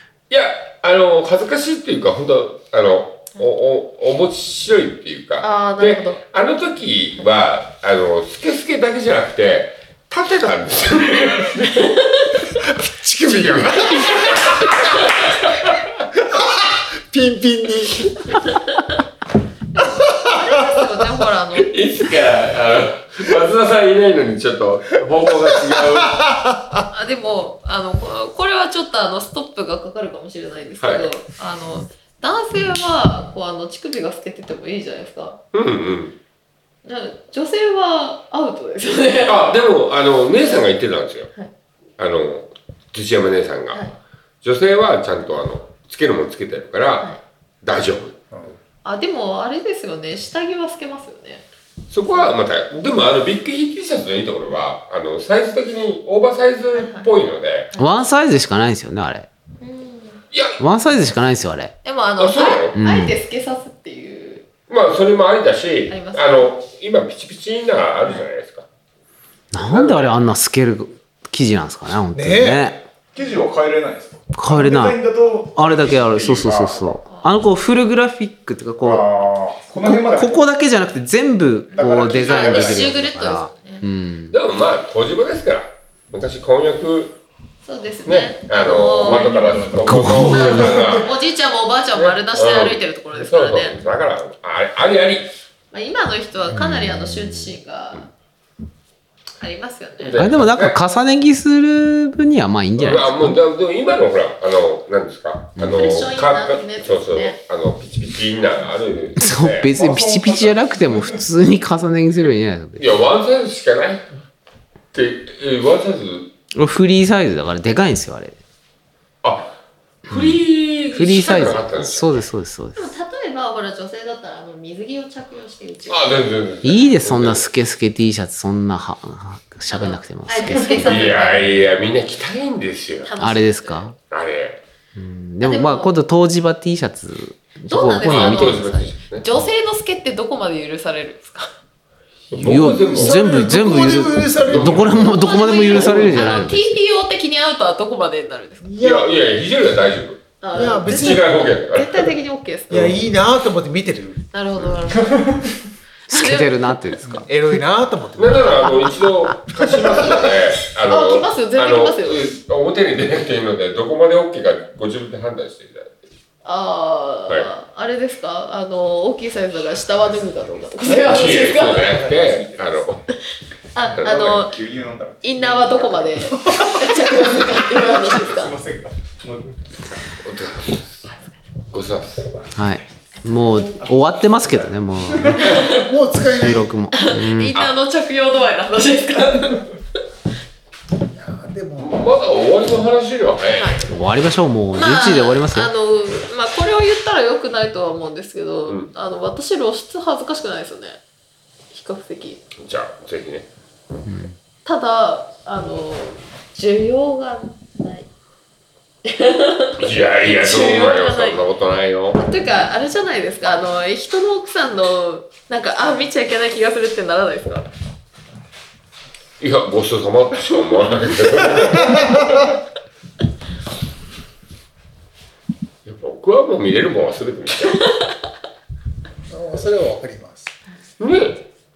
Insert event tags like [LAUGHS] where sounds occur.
いや、あの、恥ずかしいっていうか、本当あの、お、お、面白いっていうか。あーなるほどであの時は、あの、スケスケだけじゃなくて、立てたんですよ。乳首が。ピンピンにそうねほらあのいつか、あの、松田さんいないのにちょっと方向が違う。あでもあのここれはちょっとあのストップがかかるかもしれないんですけど、はいあの男性はこうあの乳首が透けててもいいじゃないですかうんうん。な女性はアウトですよね [LAUGHS] あ、でも、あの、姉さんが言ってたんですよ。はいあの、土山姉さんが。はい女性はちゃんと、あの、つけるもんつけてるから、はい大丈夫。あでもあれですよね下着は透けますよねそこはまた、でもあのビッグヒー T シャツのいいところは、あの、サイズ的にオーバーサイズっぽいので、ワンサイズしかないんですよねあれいや、ワンサイズしかないんですよあれでもあのあそうなのあえあえて透けさすっていうまあそれもありだし、ありますあの、今ピチピチなあるじゃないですか。なんであれあんな透ける生地なんですかね、本当にね。ね生地は変えれないですか変えれない。デザインだとあれだけある。そうそうそうそう。あのこうフルグラフィックとかこう、あーこの辺までここだけじゃなくて全部だかこらうデザインで一き周るぐやるつだっとから。ですよねうん。でもまあ、東芝ですから。昔、婚約、そうですねね、あの、あの窓からこここのがおじいちゃんもおばあちゃんも丸出しで歩いてるところですからそうね、そうだから、あれ、ありあり。まあ、今の人はかなりあの羞恥心がありますよね、あれでもなんか重ね着する分にはまあいいんじゃないですあもうだでも今のほら、あの、なんですか、あのフレッシュインナーかかねそうそうね、あの、ピチピチインナーがある、ね。か。そう、別にピチピチじゃなくても普通に重ね着すればいいんじゃないですいや、ワンサイズしかないって、えワンサイズ、か。俺フリーサイズだからでかいんですよ、あれ。あ、フリー、フリーサイしかなかったんでズ。すそうです、そうです、そうで。ですも例えばほら女性だったらあの水着を着用してうちあ、全然全然。いいです、そんなスケスケ T シャツ、そんなは、は喋んなくても。スケスケ。いやいや、みんな着たいんですよ。あれですかあれ。うんでもまあ今度東芝 T シャツ、どうなんですか今あ度見ての当み時てのください。女性のスケってどこまで許されるんですかいや僕全部全部全部どこまでも許されるどこらもどこまでも許されるんじゃないあのの TPO 的にアウトはどこまでになるんですかいいややいや、ひじるは大丈夫。あいや別に違う方言だから絶。対的に OK ですいやいいなと思って見てるなるほどなるほど透けてるなってですか。エロいなと思って見てなるんなら、あの、一度、貸しますので、ああ来ますよ全然来ますよあのう表に出なくていいので、どこまで OK かご自分で判断していただいて。あー、はあれですかあの大きいサイズだから下は脱ぐかどうかとかそういう話いですやそうかじゃなくて、あの、ああの牛乳飲んだらインナーはどこまで着用するかっていう話ですすかいませんがもうごちそうさまですはい。もう終わってますけどね、もうもう使えない収録も。インナーの着用度合いの話ですかでもまだ終わりの話よりは早い。終わりましょう、もう11時で終わりますよあ。の、まあ、これを言ったら良くないとは思うんですけど、うんあの、私露出恥ずかしくないですよね。比較的。じゃあ、ぜひね。ただ、あの、需要がない。 [LAUGHS] いやいや、そうなよ、そんなことないよ。というか、あれじゃないですか、あの、人の奥さんの、なんか、あ、見ちゃいけない気がするってならないですか。いや、ごちそうさまってしか思わないけど。 [LAUGHS] やっぱ僕はもう見れるもんは全て見ちゃそれはわかりますう。ねえ